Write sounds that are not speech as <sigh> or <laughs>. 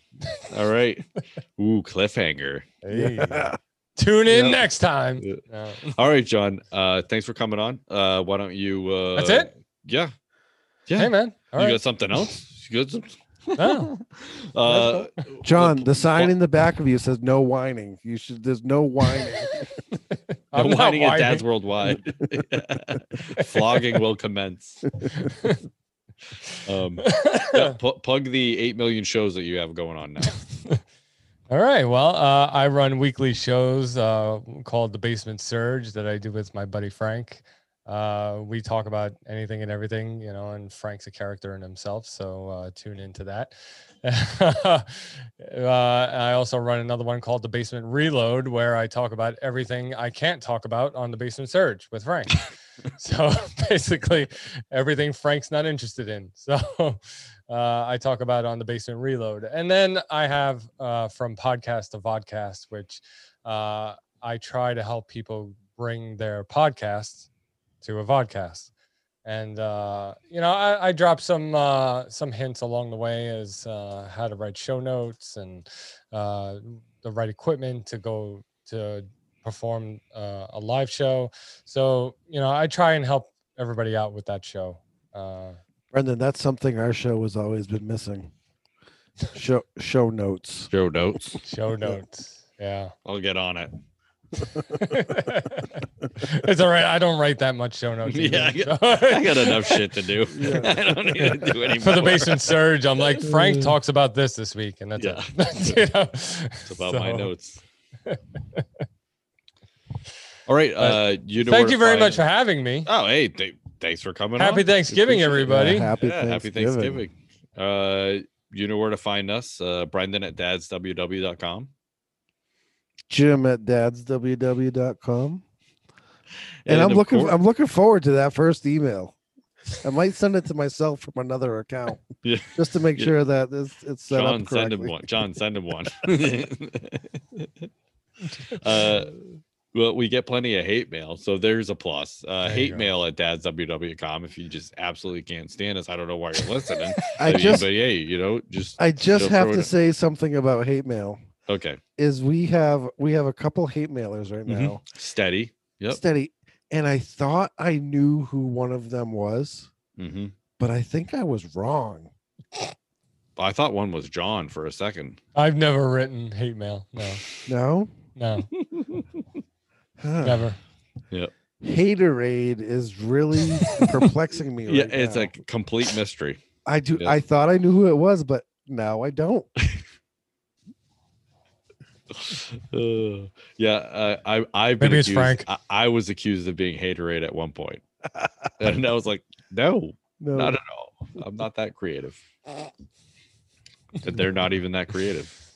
All right. Ooh, cliffhanger. <laughs> yeah. tune in Yeah. next time. Yeah. No. All right, John. Uh, thanks for coming on. Uh, why don't you? Uh, That's it? Yeah. Yeah. Hey man, all you right. got something else? You got something? No. Uh, John, the sign wha- in the back of you says no whining. You should there's no <laughs> whining. I'm I'm not whining at Dad's whining. Worldwide. <laughs> Flogging will commence. Um, yeah, pu- plug the eight million shows that you have going on now. All right. Well, uh, I run weekly shows uh, called The Basement Surge that I do with my buddy Frank. Uh, we talk about anything and everything, you know, and Frank's a character in himself. So uh, tune into that. <laughs> uh, I also run another one called The Basement Reload, where I talk about everything I can't talk about on The Basement Surge with Frank. so <laughs> basically, everything Frank's not interested in. <laughs> So uh, I talk about on the Basement Reload. And then I have uh, from podcast to vodcast, which uh, I try to help people bring their podcasts to a vodcast. And uh, you know, I, I drop some uh, some hints along the way as uh, how to write show notes and uh, the right equipment to go to perform uh, a live show. So you know, I try and help everybody out with that show. Uh, Brendan, that's something our show has always been missing. Show show notes. Show notes. Show notes. Yeah. I'll get on it. it's all right. I don't write that much show notes. Yeah, I either, got- so- <laughs> I got enough shit to do. <laughs> I don't need to do anymore. <laughs> For the basement surge, I'm like, Frank Mm. talks about this this week, and <laughs> that's Yeah. it. You know? It's about my So, notes. All right. But Uh, you know. where Thank to you very find- much for having me. Oh, hey, th- thanks for coming. Happy on. Thanksgiving, Appreciate it. everybody. Yeah, Uh, happy, yeah, happy Thanksgiving. Thanksgiving. Uh, you know where to find us. Uh, Brendan at dadsww.com. Jim at dadsww.com. And, And I'm of looking course- I'm looking forward to that first email. I might send it to myself from another account <laughs> Yeah. just to make Yeah. sure that it's, it's set John, up send correctly. him one. John, send him <laughs> one. uh, well, we get plenty of hate mail, so there's a plus. Uh, There you hate go. mail at dadsww.com. If you just absolutely can't stand us, I don't know why you're listening. <laughs> I but, just but hey, you know, just I just Don't have throw it to in. say something about hate mail. okay, Is we have we have a couple hate mailers right Mhm. now. steady. Yep. steady. And I thought I knew who one of them was, Mm-hmm. but I think I was wrong. I thought one was John for a second. I've never written hate mail. No, No, <laughs> no, huh. never. Haterade is <laughs> really perplexing me. yeah, right it's now. a complete <laughs> mystery. I do. yeah. I thought I knew who it was, but now I don't. Uh, yeah, uh, I I've been Maybe it's accused, Frank. I, I was accused of being haterade at one <laughs> point, and I was like, no, No, not at all. I'm not that creative. But they're not even that creative.